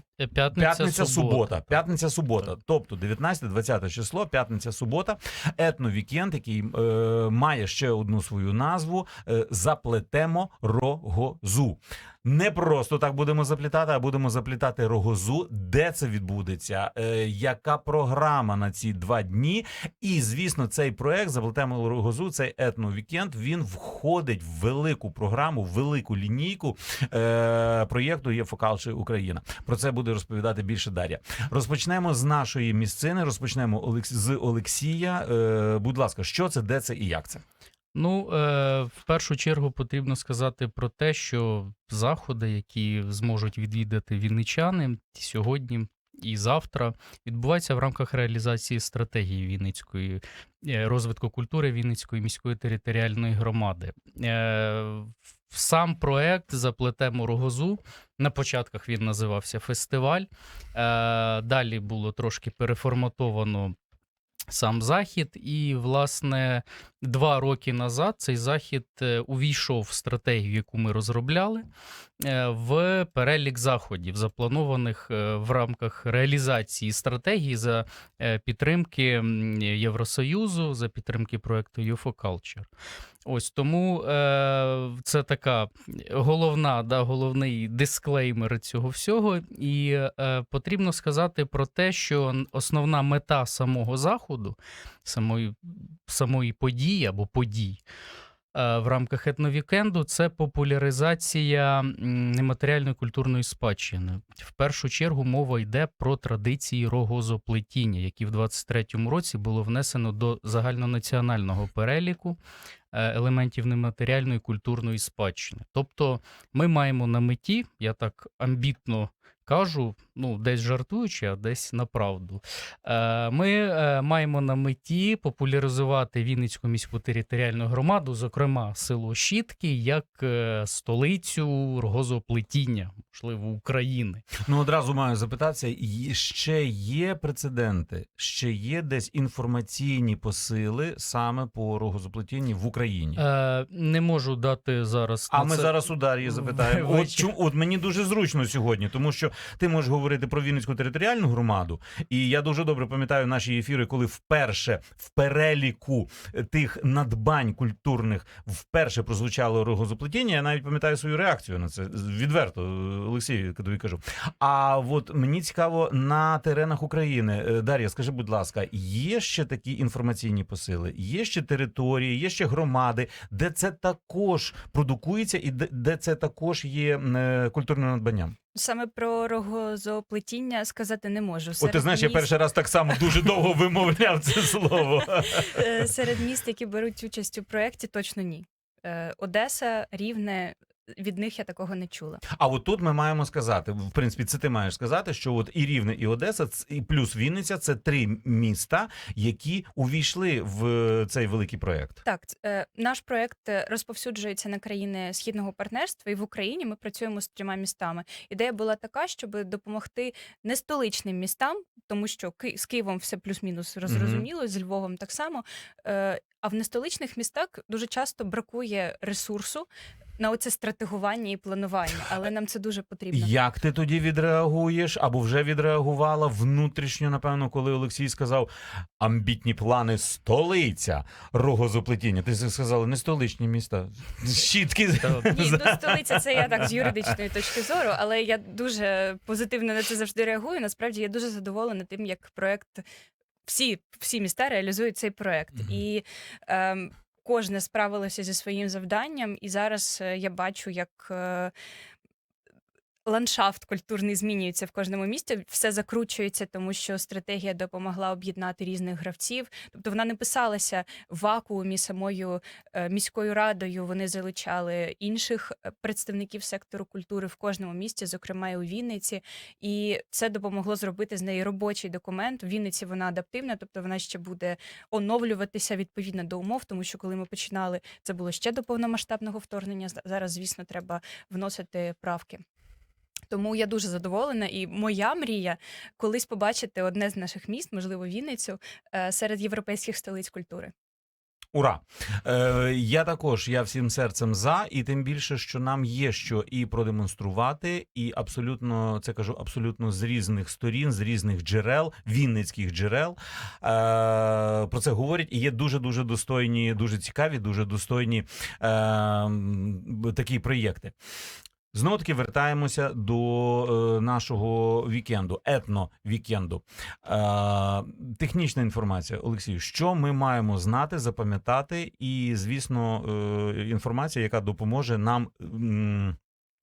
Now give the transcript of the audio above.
П'ятниця, п'ятниця, субота. субота. П'ятниця, субота. Тобто 19-20 число, п'ятниця, субота. Етновікенд, який е, має ще одну свою назву. Е, Заплетемо рогозу. Не просто так будемо заплітати, а будемо заплітати рогозу. Де це відбудеться? Е, яка програма на ці два дні? І звісно, цей проект заплетемо рогозу, цей етновікенд, він входить в велику програму, в велику лінійку е, проєкту «Єфокалчі Україна. Про це буде розповідати більше Дар'я. Розпочнемо з нашої місцини. Розпочнемо з Олексія. Е, будь ласка, що це, де це і як це? Ну, е, в першу чергу потрібно сказати про те, що заходи, які зможуть відвідати вінничани сьогодні і завтра, відбувається в рамках реалізації стратегії Вінницької е, розвитку культури Вінницької міської територіальної громади. Е, Сам проект Заплетемо рогозу. На початках він називався фестиваль. Е, Далі було трошки переформатовано сам захід. І, власне, два роки назад цей захід е, увійшов в стратегію, яку ми розробляли, е, в перелік заходів, запланованих е, в рамках реалізації стратегії за підтримки Євросоюзу, за підтримки проекту UFO Culture. Ось тому е, це така головна, да, головний дисклеймер цього всього. І е, потрібно сказати про те, що основна мета самого заходу, самої, самої події або подій в рамках етновікенду це популяризація нематеріальної культурної спадщини. В першу чергу мова йде про традиції рогозоплетіння, які в 23-му році було внесено до загальнонаціонального переліку е, елементів нематеріальної культурної спадщини. Тобто ми маємо на меті, я так амбітно кажу, ну десь жартуючи, а десь на правду. Е, Ми е, маємо на меті популяризувати Вінницьку міську територіальну громаду, зокрема село Щітки, як е, столицю рогозоплетіння, можливо, України. Ну одразу маю запитатися: ще є прецеденти, ще є десь інформаційні посили саме по рогозаплетінні в Україні. Е, Не можу дати зараз. А ми це- зараз у Дар'ї запитаємо. От, чу- от мені дуже зручно сьогодні, тому що ти можеш говорити про Вінницьку територіальну громаду, і я дуже добре пам'ятаю наші ефіри, коли вперше в переліку е, тих надбань культурних вперше прозвучало рогозаплетіння. Я навіть пам'ятаю свою реакцію на це відверто, е, Олексій, тобі кажу. А от мені цікаво на теренах України. Е, Дар'я, скажи, будь ласка, є ще такі інформаційні посили, є ще території, є ще громади, де це також продукується, і де, це також є культурним надбанням. Саме про рогозоплетіння сказати не можу. От ти знаєш, я перший раз так само дуже довго вимовляв це слово. Е, серед міст, які беруть участь у проєкті, точно ні. Е, Одеса, Рівне. Від них я такого не чула. А от тут ми маємо сказати, в принципі, це ти маєш сказати, що от і Рівне, і Одеса, і плюс Вінниця це три міста, які увійшли в е, цей великий проект. Так, е, наш проєкт е, розповсюджується на країни східного партнерства, і в Україні ми працюємо з трьома містами. Ідея була така, щоб допомогти не столичним містам, тому що з Києвом все плюс-мінус розрозуміло, з Львовом так само. А в нестоличних містах дуже часто бракує ресурсу на оце стратегування і планування, але нам це дуже потрібно. Як ти тоді відреагуєш або вже відреагувала внутрішньо, напевно, коли Олексій сказав амбітні плани столиця рогозоплетіння? Ти сказала не столичні міста. Щітки. Ні, ну столиця це я так з юридичної точки зору, але я дуже позитивно на це завжди реагую. Насправді я дуже задоволена тим, як проект всі, всі міста реалізують цей проект. Мгм. І ем, кожне справилося зі своїм завданням, і зараз е, я бачу, як. Ландшафт культурний змінюється в кожному місті, все закручується, тому що стратегія допомогла об'єднати різних гравців. Тобто вона не писалася в вакуумі самою е, міською радою. Вони залучали інших е, представників сектору культури в кожному місті, зокрема і у Вінниці. І це допомогло зробити з неї робочий документ. В Вінниці вона адаптивна, тобто вона ще буде оновлюватися відповідно до умов, тому що коли ми починали, це було ще до повномасштабного вторгнення. Зараз, звісно, треба вносити правки. Тому я дуже задоволена, і моя мрія колись побачити одне з наших міст, можливо, Вінницю, е, серед європейських столиць культури. Ура! Е, я також я всім серцем за, і тим більше, що нам є що і продемонструвати, і абсолютно це кажу абсолютно з різних сторін, з різних джерел, вінницьких джерел. Е, про це говорять. І є дуже дуже достойні, дуже цікаві, дуже достойні е, такі проєкти. Знову таки вертаємося до е, нашого вікенду, етно-вікенду. Е, технічна інформація, Олексію, що ми маємо знати, запам'ятати, і, звісно, е, інформація, яка допоможе нам м,